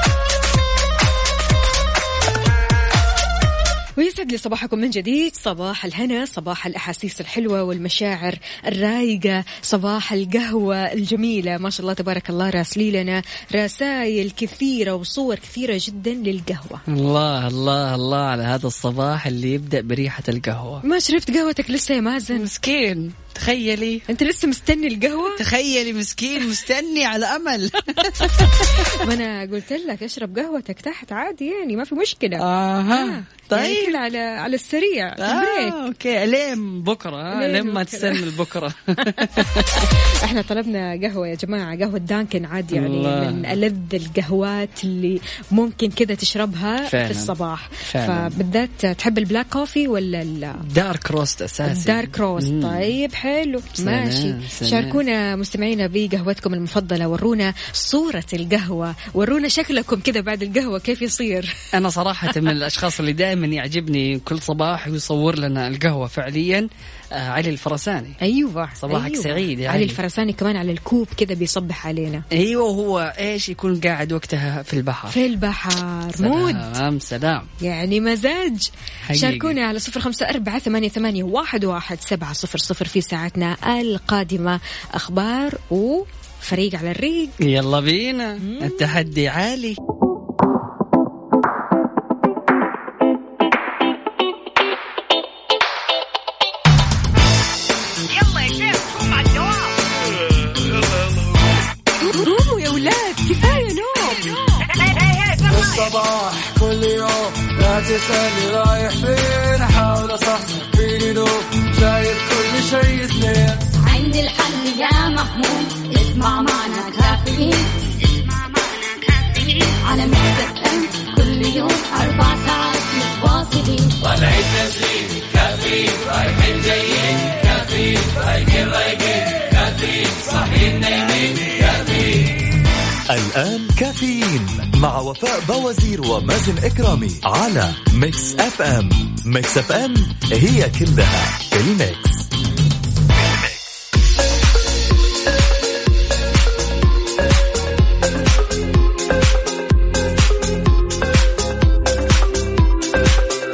ويسعد لي صباحكم من جديد. صباح الهنا صباح الأحاسيس الحلوة والمشاعر الرايقة صباح القهوة الجميلة. ما شاء الله تبارك الله راسلي لنا رسائل كثيرة وصور كثيرة جدا للقهوة. الله الله الله على هذا الصباح اللي يبدأ بريحة القهوة. ما شربت قهوتك لسه يا مازن؟ مسكين. تخيلي. انت لسه مستني القهوة؟ تخيلي مسكين مستني على أمل. ما أنا قلت لك اشرب قهوتك تحت عادي يعني ما في مشكلة. آها. يعني طيب. كده على على السريع آه أوكي. لين بكرة آه لين ما. تستنى بكره إحنا طلبنا قهوة يا جماعة قهوة دانكن عاد يعني الله. من ألذ القهوات اللي ممكن كذا تشربها فعلاً. في الصباح. فعلاً. فبالذات تحب البلاك كوفي ولا دارك روست أساسي. الدارك روست. طيب حلو. سلام، ماشي. سلام. شاركونا مستمعينا بقهوتكم المفضلة ورونا صورة القهوة ورونا شكلكم كذا بعد القهوة كيف يصير؟ أنا صراحة من الأشخاص اللي دائما يعجبني كل صباح ويصور لنا القهوة فعليا. علي الفرساني. أيوه صباحك أيوة. سعيد يا علي. الفرساني كمان على الكوب كذا بيصبح علينا. أيوه هو إيش يكون قاعد وقتها في البحر؟ في البحر. مود. سلام. سلام يعني مزاج. حقيقي. شاركونا على صفر خمسة أربعة ثمانية, ثمانية واحد, واحد سبعة صفر صفر في ساعتنا القادمة. أخبار وفريق على الريق. يلا بينا. التحدي عالي. لا تسألني رايح فين أحاول أصحصح فيني لو شايف كل شيء سنين عندي الحل يا محمود اسمع معنا كافيين. اسمع معنا كافيين على مكتب كل يوم أربع ساعات متواصلين. طلعت نازلين كافيين رايحين جايين كافيين رايقين رايقين كافيين صاحيين نايمين كافيين الآن مع وفاء بوازير ومازن إكرامي على ميكس أف أم ميكس أف أم هي كلها في الميكس